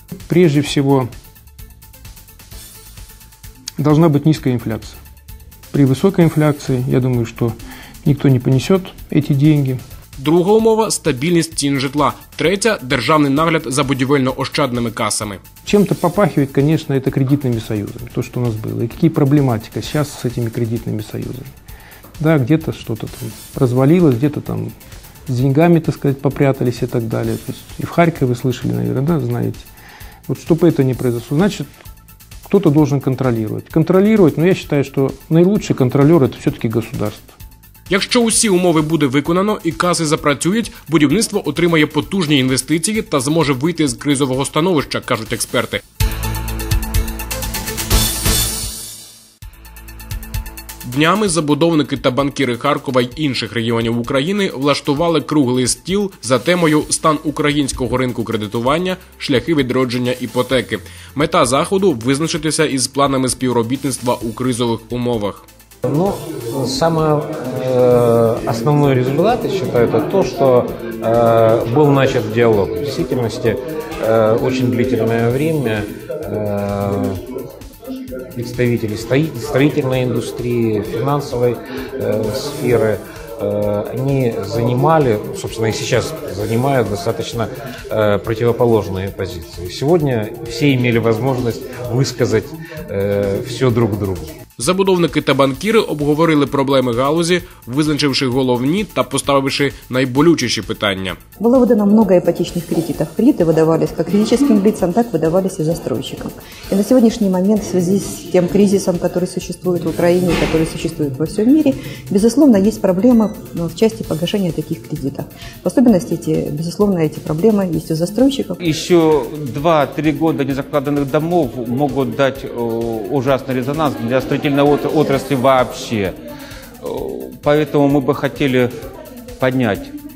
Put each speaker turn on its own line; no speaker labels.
Прежде всего, должна быть низкая инфляция. При высокой инфляции, я думаю, что никто не понесет эти деньги.
Друга умова стабільність цін житла. Третя державний нагляд за будівельно-ощадними касами.
Чем-то попахивает, конечно, это кредитными союзами, то, что у нас было. И какие проблематика сейчас с этими кредитными союзами. Да, где-то что-то там развалилось, где-то там с деньгами, так сказать, попрятались и так далее. То есть и в Харькове вы слышали, наверное, да, знаете. Вот чтобы это не произошло, значит, кто-то должен контролировать. Контролировать, но я считаю, что наилучший контролер – это все-таки государство.
Якщо усі умови буде виконано і каси запрацюють, будівництво отримає потужні інвестиції та зможе вийти з кризового становища, кажуть експерти. Днями забудовники та банкіри Харкова й інших регіонів України влаштували круглий стіл за темою стан українського ринку кредитування, шляхи відродження іпотеки. Мета заходу визначитися із планами співробітництва у кризових умовах.
Ну саме е, основной результат, я считаю, это то, что був был начат диалог. В действительности э, очень длительное время представители строи- строительной индустрии, финансовой э, сферы, э, они занимали, собственно, и сейчас занимают достаточно э, противоположные позиции. Сегодня все имели возможность высказать все друг другу.
Забудовники та банкіри обговорили проблеми галузі, визначивши головні та поставивши найболючіші питання.
Було видано багато іпотечних кредитів. Кредити видавалися як фізичним лицам, так видавалися і застройщикам. І на сьогоднішній момент, в зв'язку з тим кризисом, який существує в Україні, який существує во всьому світі, безусловно, є проблема ну, в часті погашення таких кредитів. В особливості, ці, безусловно, ці проблеми є у застройщиків.
І ще 2-3 роки незакладених домов можуть дати э, ужасний резонанс для строительства строительной отрасли вообще. Э, поэтому мы бы хотели понять,